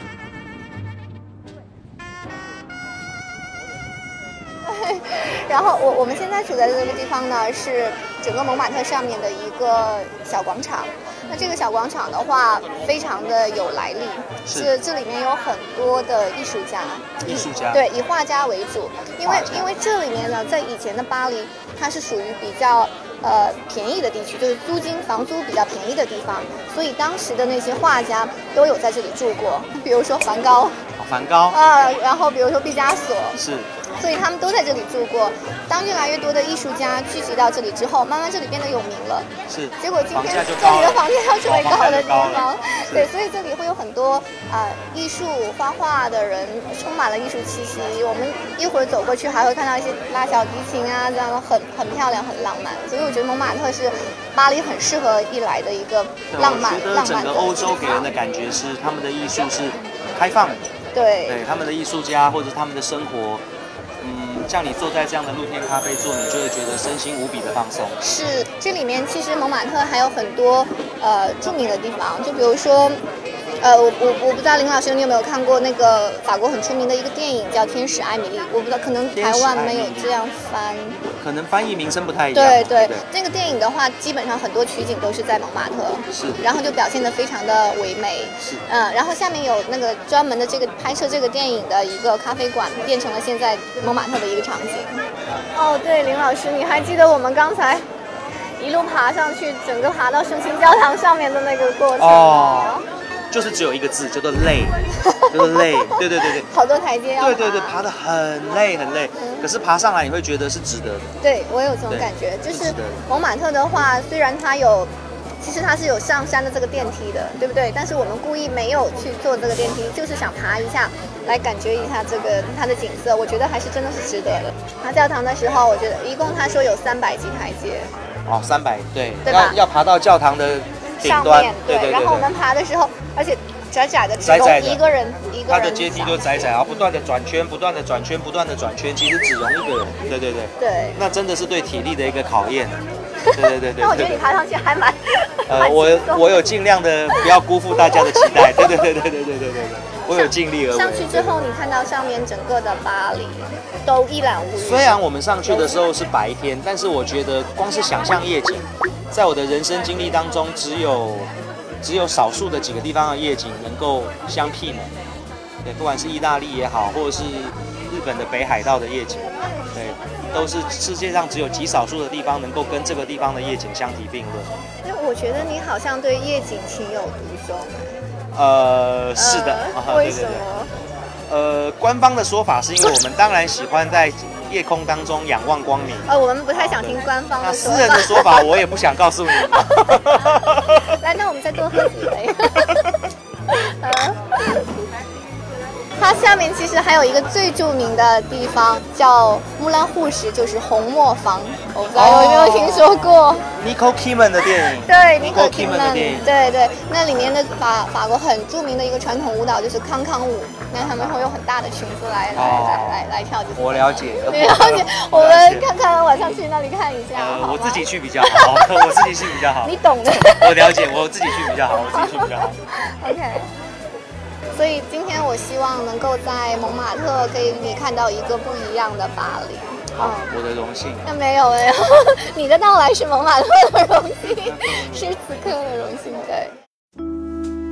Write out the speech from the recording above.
然后我我们现在处在的这个地方呢，是整个蒙马特上面的一个小广场。那这个小广场的话，非常的有来历，是这里面有很多的艺术家，艺术家对，以画家为主，因为画家因为这里面呢，在以前的巴黎，它是属于比较呃便宜的地区，就是租金房租比较便宜的地方，所以当时的那些画家都有在这里住过，比如说梵高梵高啊、然后比如说毕加索，是所以他们都在这里住过。当越来越多的艺术家聚集到这里之后，慢慢这里变得有名了。是，结果今房天价这就里的高了。房价是最高的地房价就高方了，是对，所以这里会有很多啊、呃艺术画画的人，充满了艺术气息。我们一会儿走过去还会看到一些拉小提琴啊，这样很很漂亮，很浪漫。所以我觉得蒙马特是巴黎很适合一来的一个对浪漫我觉得浪整漫个的欧洲地给人方的感觉是他们的艺术是开放的，对对他们的艺术家或者他们的生活，嗯，像你坐在这样的露天咖啡座，你就会觉得身心无比的放松。是这里面其实蒙马特还有很多呃著名的地方，就比如说，呃，我我我不知道林老师你有没有看过那个法国很出名的一个电影叫《天使艾米丽》，我不知道可能台湾没有这样翻。可能翻译名称不太一样。对对对，那个电影的话，基本上很多取景都是在蒙马特，是然后就表现得非常的唯美。是嗯，然后下面有那个专门的这个拍摄这个电影的一个咖啡馆，变成了现在蒙马特的一个场景。哦，对，林老师，你还记得我们刚才一路爬上去，整个爬到圣心教堂上面的那个过程吗？哦就是只有一个字，叫做 累，叫做累。对对对对。好多台阶要对对对，爬得很累很累，可是爬上来你会觉得是值得的。对，我有这种对感觉，就是是的蒙马特的话，虽然它有，其实它是有上山的这个电梯的，对不对？但是我们故意没有去坐这个电梯，就是想爬一下，来感觉一下这个它的景色，我觉得还是真的是值得的。爬教堂的时候，我觉得一共他说有三百级台阶，哦，三百对，对吧要要爬到教堂的顶上端面，对对对然后我对们。爬的时候，而且窄窄的，只窄够窄的一个人一个它的人阶梯上就窄窄，然后不断的转圈，不断的转圈，不断的转圈，其实只容一个人。对对对，对。那真的是对体力的一个考验。对对对那我对觉得对你 对。爬上去还蛮，呃，蛮我轻松我有尽量的不要辜负大家的期待。对对对对对对对对对，我有尽力而为。上去之后，你看到上面整个的巴黎都一览无余。虽然我们上去的时候是白天，但是我觉得光是想象夜景，在我的人生经历当中，只有只有少数的几个地方的夜景能够相媲美。对，不管是意大利也好，或者是日本的北海道的夜景，对，都是世界上只有极少数的地方能够跟这个地方的夜景相提并论。但我觉得你好像对夜景情有独钟。呃，是的，啊为对什对对。么？呃，官方的说法是因为我们当然喜欢在夜空当中仰望光明。呃，我们不太想听官方那的说私人的说法我也不想告诉你。法。呃来，那我们再多喝几杯。嗯，它是下面其实还有一个最著名的地方叫木兰护士，就是红磨坊，我不知道有没有听说过。 Nicole Kidman 的电影，对，尼 Nicole 可基 Kidman 曼的电影，对对，那里面的法法国很著名的一个传统舞蹈就是康康舞，那他们会有很大的裙子来来哦来来来跳，就是我了解，你了解，我们看看晚上去那里看一下，呃，好我吗自己去比较好， 我自己去比较好你，懂 的。我了解，我自己去比较好，我自己去比较好。 OK。所以今天我希望能够在蒙马特给你看到一个不一样的巴黎。嗯，我的荣幸，那没有没有， 你的到来是蒙马特的荣幸， 是此刻的荣幸，对。